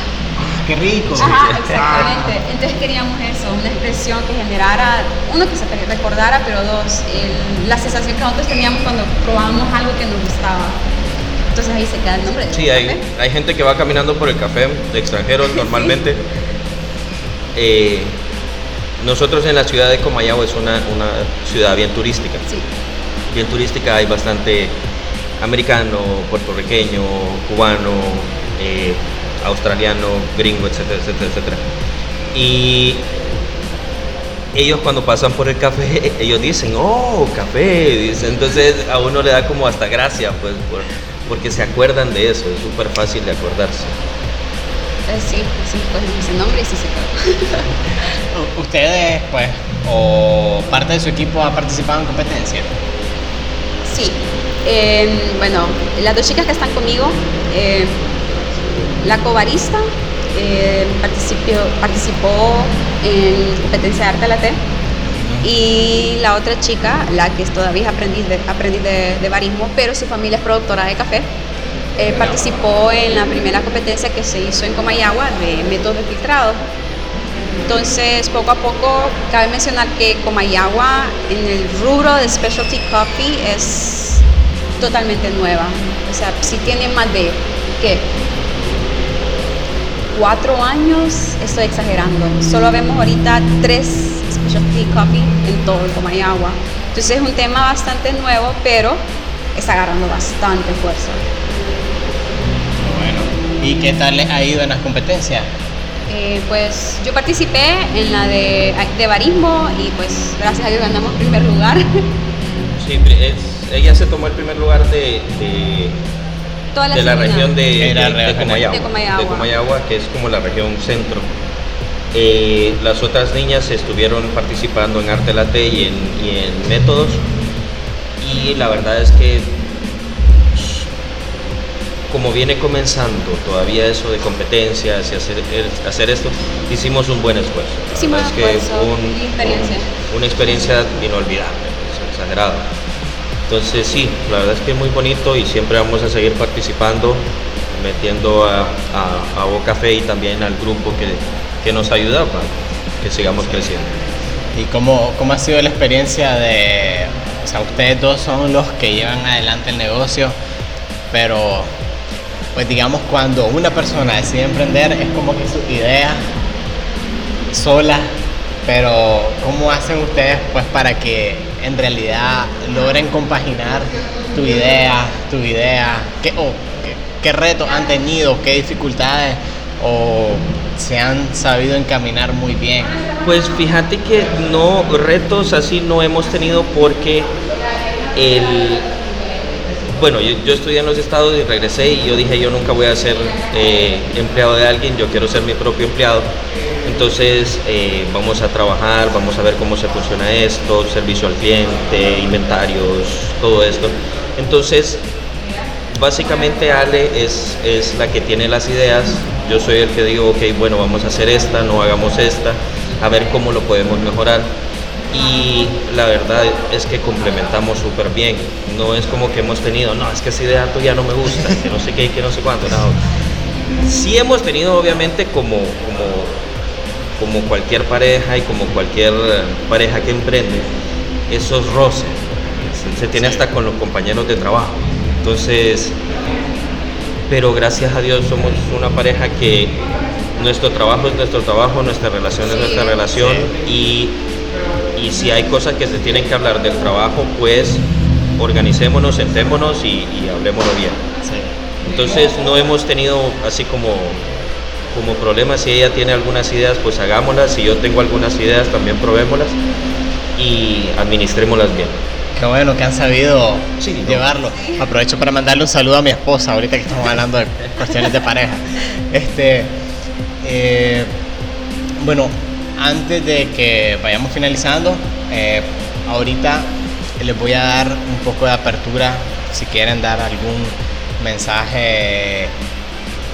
¡Qué rico! Ajá, exactamente. Entonces queríamos eso, una expresión que generara, uno que se te recordara, pero dos, el- la sensación que nosotros teníamos cuando probábamos algo que nos gustaba. Entonces ahí se queda el nombre. de Sí, hay, café. hay gente que va caminando por el café de extranjeros normalmente. Eh, nosotros en la ciudad de Comayagua es una, una ciudad bien turística. Sí. Turística, hay bastante americano, puertorriqueño, cubano, eh, australiano, gringo, etcétera, etcétera, etcétera. Y ellos cuando pasan por el café, ellos dicen, oh, café, dicen. entonces a uno le da como hasta gracia, pues, porque se acuerdan de eso, es súper fácil de acordarse. Eh, sí, sí, pues ese nombre y sí se. ¿Ustedes, pues, o parte de su equipo ha participado en competencia? Sí, em, bueno, las dos chicas que están conmigo, eh, la cobarista eh, participó, en competencia de arte latte y la otra chica, la que es todavía aprendiz de, aprendiz de, barismo, pero su familia es productora de café, eh, participó en la primera competencia que se hizo en Comayagua de métodos de filtrado. Entonces, poco a poco, cabe mencionar que Comayagua en el rubro de specialty coffee es totalmente nueva. O sea, si tiene más de, ¿qué? cuatro años, estoy exagerando. Solo vemos ahorita tres specialty coffee en todo el Comayagua. Entonces es un tema bastante nuevo, pero está agarrando bastante fuerza. Bueno, ¿y qué tal les ha ido en las competencias? Eh, pues yo participé en la de, de barismo y pues gracias a Dios ganamos primer lugar. Sí, ella se tomó el primer lugar de de la región de, de, Comayagua, que es como la región centro. Eh, las otras niñas estuvieron participando en arte latte y en, métodos. Y la verdad es que como viene comenzando todavía eso de competencias y hacer, hacer esto, hicimos un buen esfuerzo. Hicimos es que experiencia. una experiencia inolvidable, exagerado. Entonces sí, la verdad es que es muy bonito y siempre vamos a seguir participando, metiendo a, a, Boca Fe y también al grupo que, que nos ayuda para que sigamos creciendo. ¿Y cómo, cómo ha sido la experiencia de, o sea, ustedes dos son los que llevan adelante el negocio, pero pues digamos cuando una persona decide emprender es como que su idea sola, pero ¿cómo hacen ustedes pues para que en realidad logren compaginar tu idea, tu idea, qué, qué, retos han tenido, qué dificultades o se han sabido encaminar muy bien? Pues fíjate que no, retos así no hemos tenido porque el, bueno, yo, estudié en los estados y regresé y yo dije yo nunca voy a ser eh, empleado de alguien, yo quiero ser mi propio empleado. Entonces eh, vamos a trabajar, vamos a ver cómo se funciona esto, servicio al cliente, inventarios, todo esto. Entonces, básicamente Ale es, es la que tiene las ideas, yo soy el que digo, ok, bueno, vamos a hacer esta, no hagamos esta, a ver cómo lo podemos mejorar. Y la verdad es que complementamos súper bien. No es como que hemos tenido, no, es que esa idea tuya no me gusta, que no sé qué, que no sé cuánto, no. Sí hemos tenido obviamente como, como como cualquier pareja y como cualquier pareja que emprende, esos roces se, tiene hasta con los compañeros de trabajo. Entonces, pero gracias a Dios somos una pareja que nuestro trabajo es nuestro trabajo, nuestra relación es nuestra relación y, y, si hay cosas que se tienen que hablar del trabajo, pues organicémonos, sentémonos y, y hablemoslo bien. Entonces no hemos tenido así como como problema, si ella tiene algunas ideas, pues hagámoslas, si yo tengo algunas ideas, también probémoslas y administrémoslas bien. Qué bueno que han sabido llevarlo. Aprovecho para mandarle un saludo a mi esposa, ahorita que estamos hablando de cuestiones de pareja. Este, eh, bueno, antes de que vayamos finalizando, eh, ahorita les voy a dar un poco de apertura si quieren dar algún mensaje